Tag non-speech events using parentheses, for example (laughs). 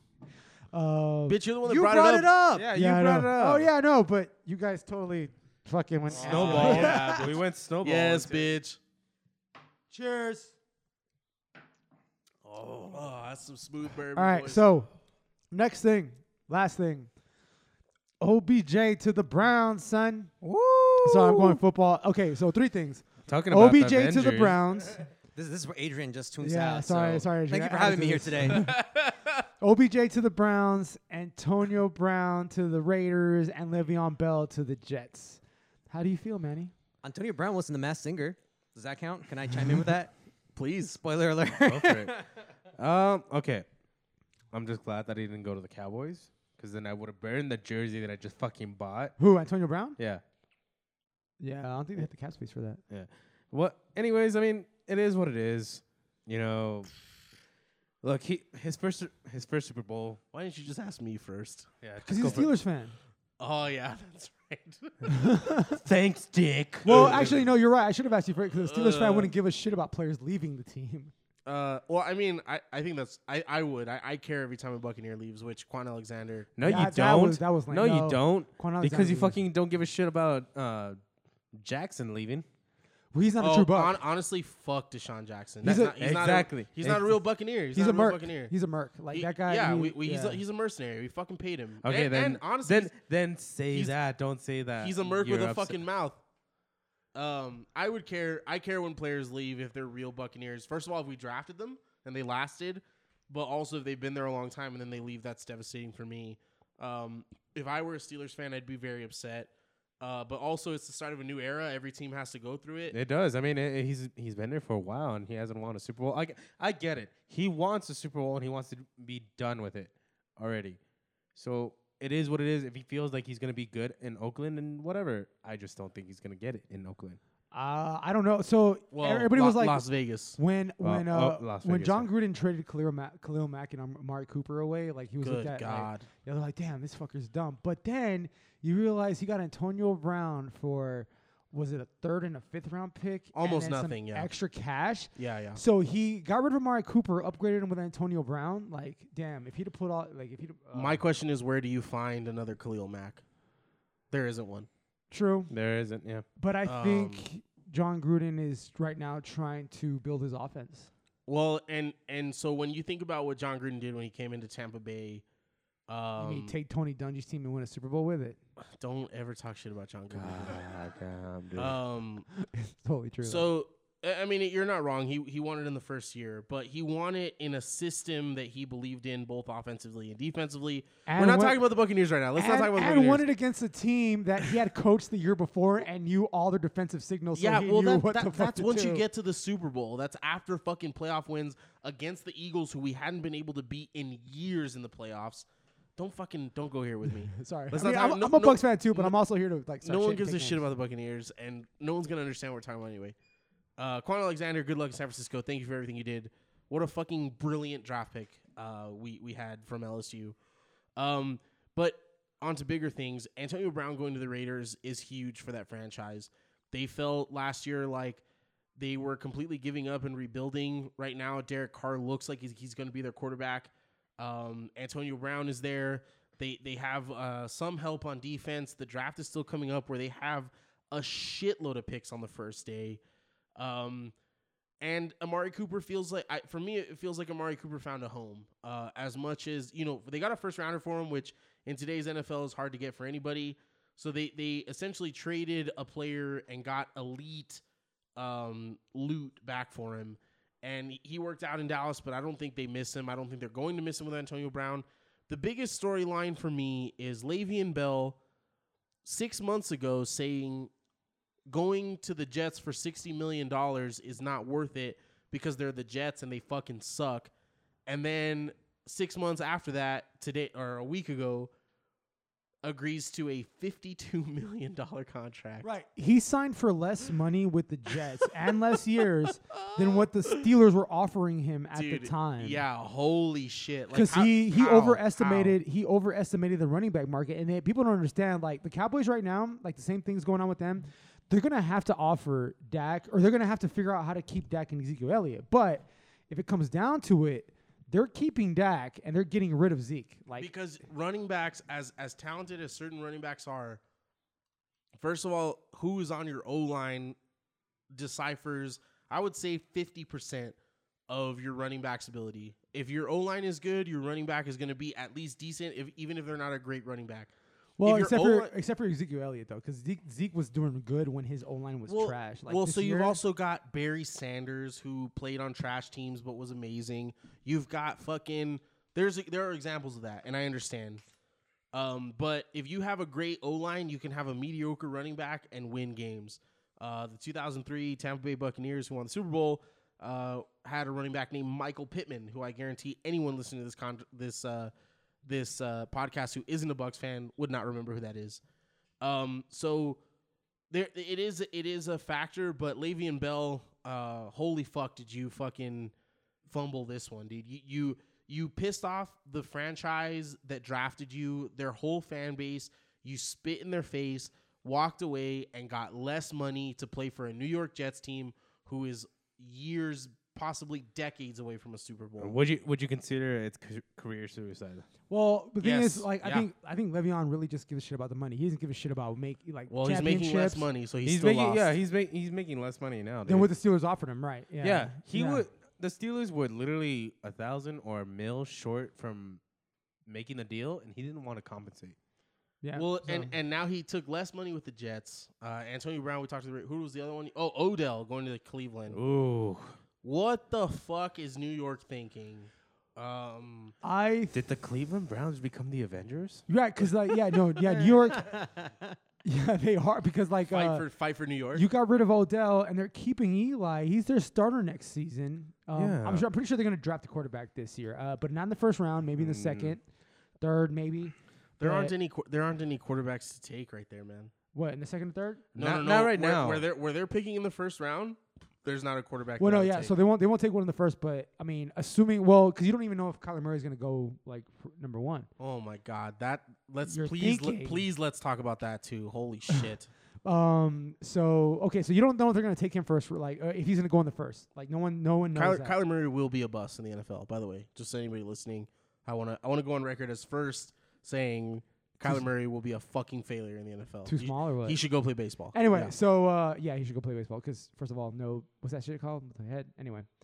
Uh, Bitch, you're the one that You brought, it up. yeah, I you brought it know. up. Oh yeah, I know, but you guys totally fucking went (laughs) snowball. Yeah, Oh, we went snowball. Yes, into it. bitch. Cheers. Oh, that's some smooth bourbon. All right, boys. so next thing, last thing, OBJ to the Browns, son. So I'm going football. Okay, so three things: Talking about OBJ to the the Avengers. Browns, (laughs) This, this is where Adrian just tunes Yeah, out. sorry, so sorry, Thank Adrian. you for I had having me here to today. OBJ to the Browns, Antonio Brown to the Raiders, and Le'Veon Bell to the Jets. How do you feel, Manny? Antonio Brown wasn't the mass singer. Does that count? Can I chime in with (laughs) that? Please. (laughs) Spoiler alert. Go for it. um. Okay. I'm just glad that he didn't go to the Cowboys, because then I would have burned the jersey that I just fucking bought. Who, Antonio Brown? Yeah. Yeah, I don't think they hit the cap space for that. Yeah. What? Anyways, I mean, it is what it is. You know. Look, he his first his first Super Bowl. why didn't you just ask me first? Yeah. Because he's a Steelers (laughs) fan. Oh yeah, (laughs) that's right. Thanks, Dick. Well, actually, no, you're right. I should have asked you for it because a Steelers fan wouldn't give a shit about players leaving the team. Uh, well, I mean, I, I think that's I, I would I, I care every time a Buccaneer leaves, which Quan Alexander. No, Yeah, you that don't. was- that was lame. no, No. you don't. Quan Because Alexander you leaving. fucking don't give a shit about uh, Jackson leaving. Well, he's not a Oh, true buck. hon- honestly, fuck Deshaun Jackson. He's That's a- not, he's Not exactly. a, he's not a real Buccaneer. He's, he's not a a real merc. Buccaneer. He's a merc. Like He- that guy. Yeah, he- we, we, He's, a, yeah. he's a mercenary. We fucking paid him. Okay, and, then and honestly, then then say he's- that. Don't say that. he's, he's a merc You're with a upset. fucking mouth. Um, I would care. I care when players leave if they're real Buccaneers. First of all, if we drafted them and they lasted, but also if they've been there a long time and then they leave, that's devastating for me. Um, if I were a Steelers fan, I'd be very upset. Uh, but also, it's the start of a new era. Every team has to go through it. It does. I mean, it, he's he's been there for a while and he hasn't won a Super Bowl. I, g- I get it. He wants a Super Bowl and he wants to be done with it already. So it is what it is. If he feels like he's gonna be good in Oakland and whatever, I just don't think he's gonna get it in Oakland. Uh, I don't know. So Well, everybody was La- like, Las Vegas. when Well, when oh, uh, Las when Vegas, John Gruden traded Khalil Mack, Khalil Mack and um, Amari Cooper away, like he was Good like that. Like, God. yeah, they're like, damn, this fucker's dumb. But then you realize he got Antonio Brown for was it a third and a fifth round pick? and Almost then some nothing, yeah. Extra cash. Yeah, yeah. So he got rid of Amari Cooper, upgraded him with Antonio Brown. Like, damn, if he'd have put all like if he'd uh, My question is, where do you find another Khalil Mack? There isn't one. true. There isn't. Yeah. But I think Um, John Gruden is right now trying to build his offense. Well, and and so when you think about what John Gruden did when he came into Tampa Bay, You um, mean take Tony Dungy's team and win a Super Bowl with it. don't ever talk shit about John Gruden. God damn, dude. um, It's totally true. so I I mean, you're not wrong. He he won it in the first year, but he won it in a system that he believed in, both offensively and defensively. And We're not won- talking about the Buccaneers right now. Let's and, not talk about the and won Buccaneers. it against a team that he had coached the year before and knew all their defensive signals. yeah, so he well, knew that, what that- the fuck that's to once do. you get to the Super Bowl. That's after fucking playoff wins against the Eagles, who we hadn't been able to beat in years in the playoffs. Don't fucking don't go here with me. Sorry, Let's I not mean, talk- I'm, no- I'm a no- Bucks fan too, but I'm also here to like. start no one shitting gives a take shit names. about the Buccaneers, and no one's gonna understand what we're talking about anyway. Uh, Quan Alexander, good luck in San Francisco. Thank you for everything you did. What a fucking brilliant draft pick. uh, we we had from LSU. Um, but onto bigger things. Antonio Brown going to the Raiders is huge for that franchise. They felt last year like they were completely giving up and rebuilding. Right now, Derek Carr looks like he's, he's going to be their quarterback. Um, Antonio Brown is there. They they have uh, some help on defense. The draft is still coming up, where they have a shitload of picks on the first day. Um, and Amari Cooper feels like, I, for me, it feels like Amari Cooper found a home. Uh, as much as you know, they got a first rounder for him, which in today's NFL is hard to get for anybody. So they they essentially traded a player and got elite um, loot back for him. And he- he worked out in Dallas, but I don't think they miss him. I don't think they're going to miss him with Antonio Brown. The biggest storyline for me is Le'Veon Bell six months ago saying going to the Jets for sixty million dollars is not worth it because they're the Jets and they fucking suck. And then six months after that, today or a week ago, agrees to a fifty-two (laughs) million dollar contract. Right. He signed for less money with the Jets and less years than what (laughs) the Steelers were offering him at Dude, the time. Yeah, holy shit. Like, Because how- he, he how- overestimated he overestimated the running back market, and they, people don't understand. Like the Cowboys right now, like the same thing's going on with them. They're gonna have to offer Dak, or they're gonna have to figure out how to keep Dak and Ezekiel Elliott. But if it comes down to it, they're keeping Dak and they're getting rid of Zeke. how. Like because running backs, as as talented as certain running backs are, first of all, who is on your O line deciphers, I would say fifty percent of your running back's ability. If your O line is good, your running back is going to be at least decent, if even if they're not a great running back. well, your except for O-line except for Ezekiel Elliott though, because Zeke, Zeke was doing good when his O line was trash. Like well, this so you've year- also got Barry Sanders who played on trash teams but was amazing. You've got fucking there's there are examples of that, and I understand. Um, but if you have a great O line, you can have a mediocre running back and win games. Uh, the 2003 Tampa Bay Buccaneers, who won the Super Bowl, uh, had a running back named Michael Pittman, who I guarantee anyone listening to this con- this uh, this uh, podcast who isn't a Bucks fan would not remember who that is. Um, so there it is it is a factor, but Le'Veon Bell, uh, holy fuck, did you fucking fumble this one, dude? You you you pissed off the franchise that drafted you, their whole fan base. You spit in their face, walked away, and got less money to play for a New York Jets team who is years, possibly decades away from a Super Bowl. Would you would you consider it's c- career suicide? Well, the thing is, Yes. like, I Yeah. think I think Le'Veon really just gives a shit about the money. He doesn't give a shit about make like Well, he's making less championships money, so he's, He's, still making lost. yeah he's making he's making less money now. than dude. what the Steelers offered him, right? Yeah, yeah. he Yeah. would. The Steelers were literally a thousand or a mil short from making the deal, and he didn't want to compensate. Yeah. Well, and, so- and now he took less money with the Jets. Uh, Antonio Brown, we talked to the who was the other one? Oh, Odell going to the Cleveland. Ooh, What the fuck is New York thinking? Um, I th- did the Cleveland Browns become the Avengers? yeah, because like yeah, no, yeah, New York, yeah, they are because like fight uh, for fight for New York. you got rid of Odell and they're keeping Eli. He's their starter next season. Um, Yeah. I'm sure. I'm pretty sure they're gonna draft the quarterback this year, uh, but not in the first round. Maybe in the Mm. second, third, maybe. there but- aren't any qu- there aren't any quarterbacks to take right there, man. What in the second and third? Not- not right where, now. Where they're where they're picking in the first round, there's not a quarterback. Well, there no, to yeah. take. So they won't they won't take one in the first, but I mean, assuming well, because you don't even know if Kyler Murray is going to go like f- number one. oh my god, that let's You're please le- thinking. please let's talk about that too. Holy shit. Um. So okay, so you don't know if they're going to take him first. For, like uh, if he's going to go in the first. Like no one, no one knows. Kyler, that. Kyler Murray will be a bust in the NFL. By the way, just so anybody listening, I want to I want to go on record as first saying Kyler Murray will be a fucking failure in the NFL. Too He- small or He, what? should go play baseball. anyway, Yeah. so uh, yeah, he should go play baseball because first of all, no, what's that shit called? With my head. Anyway,